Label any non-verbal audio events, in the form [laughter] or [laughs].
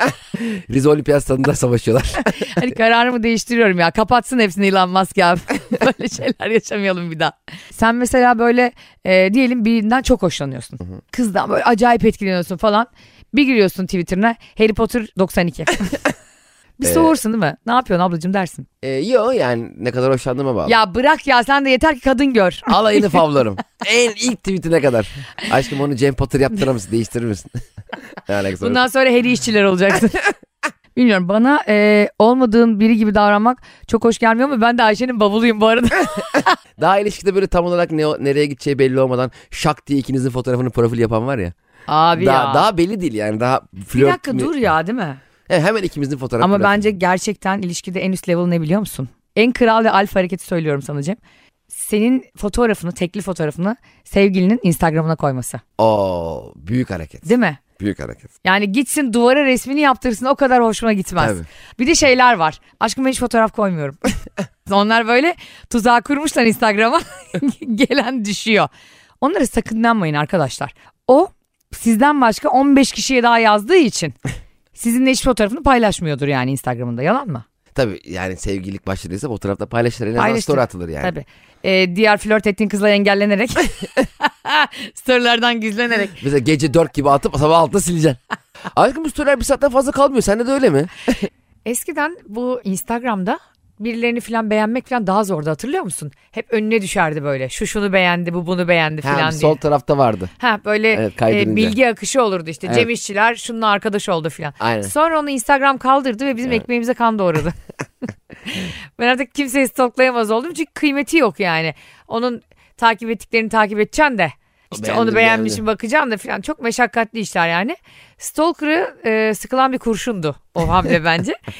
Rize Olimpiyat Stadı'nda savaşıyorlar. Hani kararımı değiştiriyorum ya. Kapatsın hepsini Elon Musk ya. [laughs] böyle şeyler yaşamayalım bir daha. Sen mesela böyle e, diyelim birinden çok hoşlanıyorsun. Kızdan böyle acayip etkileniyorsun falan. Bir giriyorsun Twitter'ına Harry Potter [laughs] 92. bir Ee, soğursun değil mi? Ne yapıyorsun ablacığım dersin. Ee, yo yani ne kadar hoşlandığıma bağlı. Ya bırak ya sen de yeter ki kadın gör. [laughs] Alayını favlarım. en ilk tweetine kadar. Aşkım onu Cem Potter yaptırır mısın? Değiştirir misin? [laughs] ne alakası var? Bundan sonra Harry işçiler [laughs] olacaksın. Bilmiyorum bana e, olmadığın biri gibi davranmak çok hoş gelmiyor ama ben de Ayşe'nin bavuluyum bu arada. Daha ilişkide böyle tam olarak ne, nereye gideceği belli olmadan şak diye ikinizin fotoğrafını profil yapan var ya. Abi [laughs] daha, ya. daha belli değil yani. Daha flört bir dakika mi- dur ya değil mi? He, hemen ikimizin fotoğrafı. Ama bence gerçekten ilişkide en üst level ne biliyor musun? En kral ve alfa hareketi söylüyorum sana Cem. Senin fotoğrafını, tekli fotoğrafını sevgilinin Instagram'ına koyması. Oo, büyük hareket. Değil mi? Büyük hareket. Yani gitsin duvara resmini yaptırsın o kadar hoşuma gitmez. Tabii. Bir de şeyler var. Aşkım ben hiç fotoğraf koymuyorum. [laughs] Onlar böyle tuzağa kurmuşlar Instagram'a. [laughs] Gelen düşüyor. Onlara sakınlanmayın arkadaşlar. O sizden başka 15 kişiye daha yazdığı için sizinle hiç fotoğrafını paylaşmıyordur yani Instagram'ında yalan mı? Tabii yani sevgililik başladıysa fotoğrafta paylaşılır. En azından Paylaşılır. story atılır yani. Tabii. Ee, diğer flört ettiğin kızla [laughs] engellenerek. Storylerden gizlenerek. Mesela gece 4 gibi atıp sabah 6'da [laughs] sileceksin. Aşkım bu storyler bir saatten fazla kalmıyor. Sende de öyle mi? Eskiden bu Instagram'da birilerini falan beğenmek falan daha zordu hatırlıyor musun? Hep önüne düşerdi böyle. Şu şunu beğendi, bu bunu beğendi Ha, falan diye. sol tarafta vardı. Ha böyle Evet, kaydırınca. e, bilgi akışı olurdu işte. Evet. Cem İşçiler şununla arkadaş oldu falan. Aynen. Sonra onu Instagram kaldırdı ve bizim ekmeğimize kan [laughs] doğradı. ben artık kimseyi stoklayamaz oldum çünkü kıymeti yok yani. Onun takip ettiklerini takip edeceksin de. İşte Beğendim, onu beğenmişim beğendim. bakacağım da falan. Çok meşakkatli işler yani. Stalker'ı e, sıkılan bir kurşundu o [laughs] hamle bence.